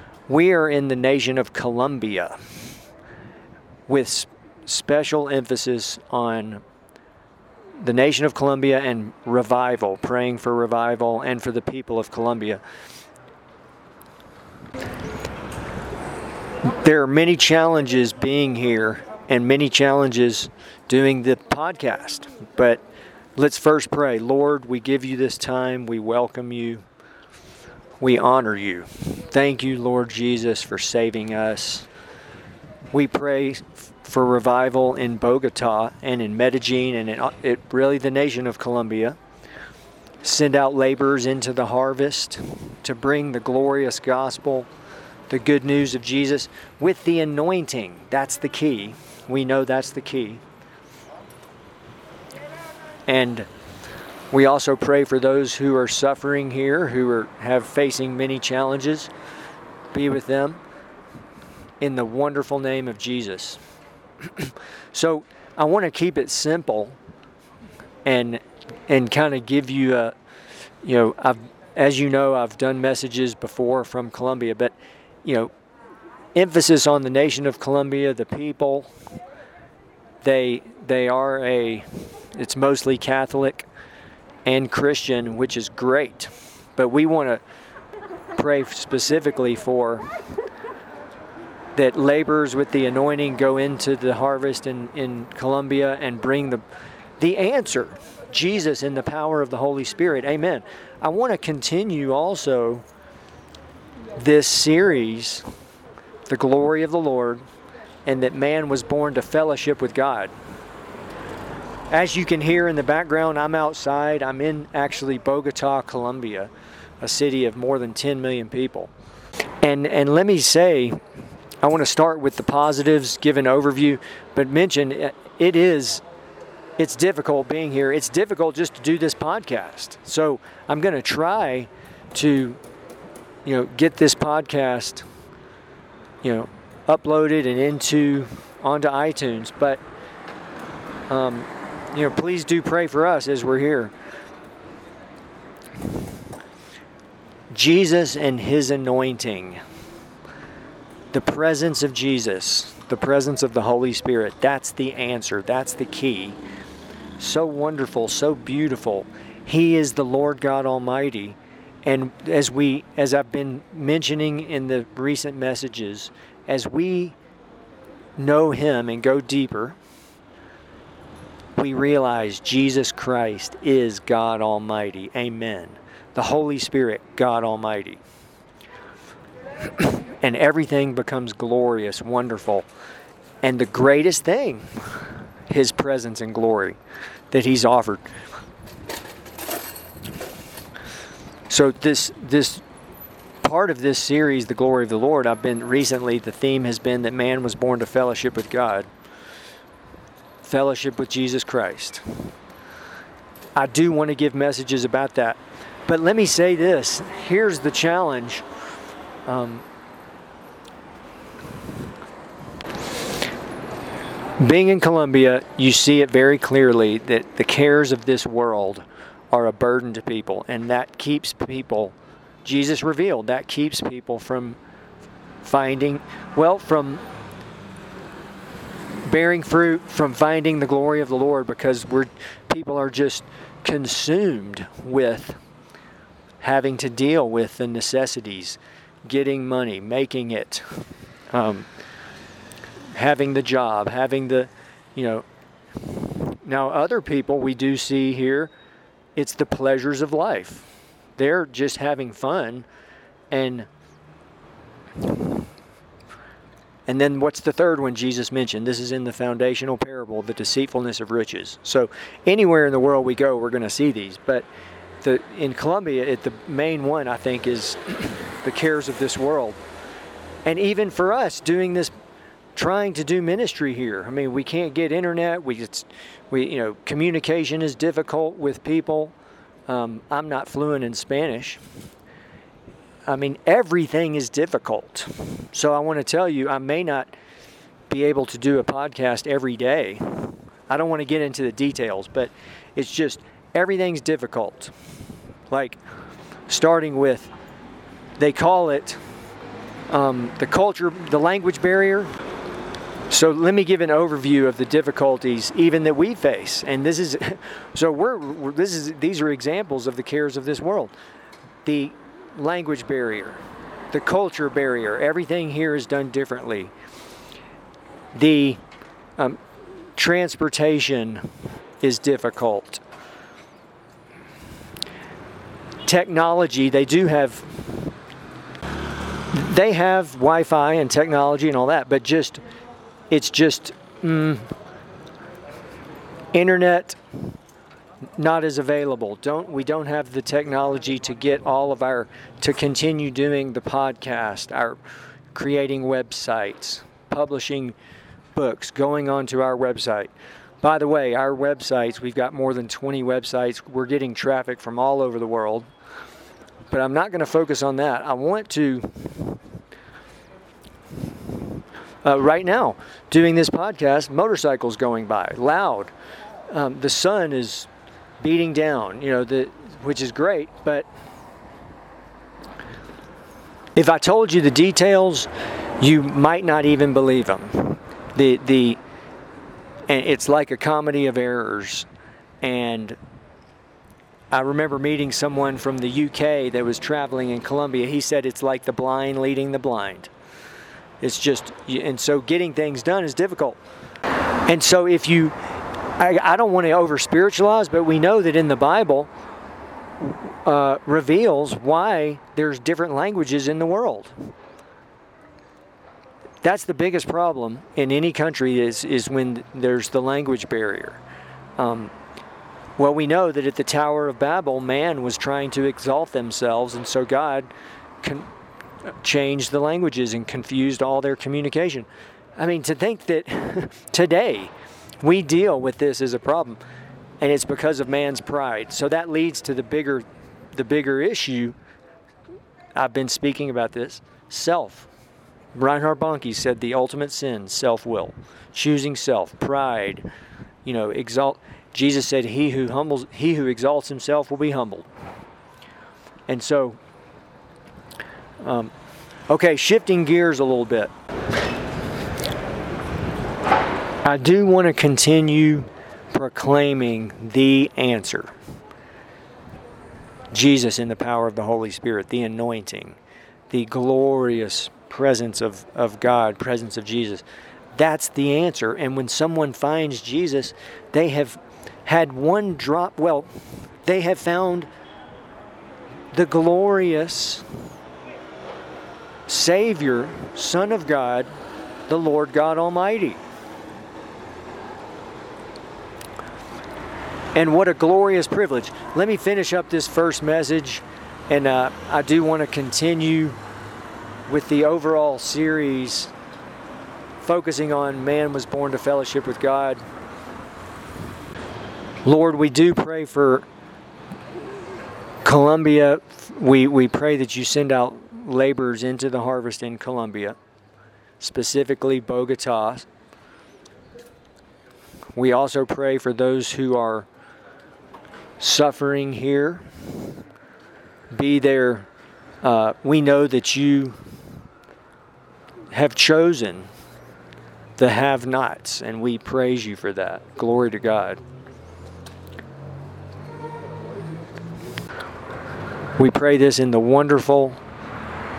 We are in the nation of Colombia with special emphasis on the nation of Colombia and revival, praying for revival and for the people of Colombia. There are many challenges being here and many challenges doing the podcast, but let's first pray. Lord, we give you this time. We welcome you. We honor you. Thank you, Lord Jesus, for saving us. We pray for revival in Bogota and in Medellin and in uh, it, really the nation of Colombia. Send out laborers into the harvest to bring the glorious gospel, the good news of Jesus with the anointing. That's the key. We know that's the key. And we also pray for those who are suffering here, who are have facing many challenges. Be with them in the wonderful name of Jesus. so I want to keep it simple and and kind of give you a you know I've as you know I've done messages before from Colombia but you know emphasis on the nation of Colombia the people they they are a it's mostly Catholic and Christian which is great but we want to pray specifically for that laborers with the anointing go into the harvest in, in Colombia and bring the, the answer Jesus in the power of the Holy Spirit. Amen. I want to continue also this series, The Glory of the Lord, and that man was born to fellowship with God. As you can hear in the background, I'm outside. I'm in actually Bogota, Colombia, a city of more than 10 million people. And, and let me say, I want to start with the positives, give an overview, but mention it is it's difficult being here. It's difficult just to do this podcast. So I'm going to try to, you know, get this podcast, you know, uploaded and into onto iTunes. But, um, you know, please do pray for us as we're here. Jesus and His anointing the presence of Jesus, the presence of the Holy Spirit, that's the answer. That's the key. So wonderful, so beautiful. He is the Lord God Almighty. And as we as I've been mentioning in the recent messages, as we know him and go deeper, we realize Jesus Christ is God Almighty. Amen. The Holy Spirit, God Almighty. and everything becomes glorious, wonderful. And the greatest thing, His presence and glory that He's offered. So this this part of this series, the glory of the Lord, I've been recently. The theme has been that man was born to fellowship with God, fellowship with Jesus Christ. I do want to give messages about that, but let me say this: here's the challenge. Um, Being in Colombia, you see it very clearly that the cares of this world are a burden to people, and that keeps people, Jesus revealed, that keeps people from finding, well, from bearing fruit, from finding the glory of the Lord, because we're people are just consumed with having to deal with the necessities, getting money, making it. Um, having the job, having the, you know. Now, other people we do see here, it's the pleasures of life. They're just having fun. And and then what's the third one Jesus mentioned? This is in the foundational parable, the deceitfulness of riches. So anywhere in the world we go, we're going to see these. But the in Colombia, the main one I think is the cares of this world. And even for us doing this trying to do ministry here. I mean, we can't get internet. We, it's, we, you know, communication is difficult with people. Um, I'm not fluent in Spanish. I mean, everything is difficult. So I want to tell you, I may not be able to do a podcast every day. I don't want to get into the details, but it's just everything's difficult. Like starting with, they call it um, the culture, the language barrier. So let me give an overview of the difficulties even that we face, and this is, so we're, this is these are examples of the cares of this world, the language barrier, the culture barrier. Everything here is done differently. The um, transportation is difficult. Technology, they do have they have Wi-Fi and technology and all that, but just it's just mm, internet not as available. Don't we don't have the technology to get all of our to continue doing the podcast, our creating websites, publishing books, going onto our website. By the way, our websites, we've got more than 20 websites. We're getting traffic from all over the world. But I'm not going to focus on that. I want to uh, right now doing this podcast, motorcycles going by, loud. Um, the sun is beating down, you know, the, which is great, but if I told you the details, you might not even believe them. The, the, and it's like a comedy of errors. And I remember meeting someone from the UK that was traveling in Colombia. He said it's like the blind leading the blind. It's just, and so getting things done is difficult. And so if you, I, I don't want to over spiritualize, but we know that in the Bible uh, reveals why there's different languages in the world. That's the biggest problem in any country is is when there's the language barrier. Um, well, we know that at the Tower of Babel, man was trying to exalt themselves, and so God con- changed the languages and confused all their communication. I mean, to think that today we deal with this as a problem, and it's because of man's pride. So that leads to the bigger, the bigger issue. I've been speaking about this self. Reinhard Bonnke said the ultimate sin, self-will, choosing self, pride, you know, exalt. Jesus said, "He who humbles, he who exalts himself will be humbled." And so um, okay, shifting gears a little bit. I do want to continue proclaiming the answer Jesus in the power of the Holy Spirit, the anointing, the glorious presence of, of God, presence of Jesus. That's the answer. And when someone finds Jesus, they have had one drop, well, they have found the glorious Savior, Son of God, the Lord God Almighty. And what a glorious privilege. Let me finish up this first message, and uh, I do want to continue with the overall series focusing on man was born to fellowship with God. Lord, we do pray for Colombia. We, we pray that you send out laborers into the harvest in Colombia, specifically Bogota. We also pray for those who are suffering here. Be there. Uh, we know that you have chosen the have nots, and we praise you for that. Glory to God. We pray this in the wonderful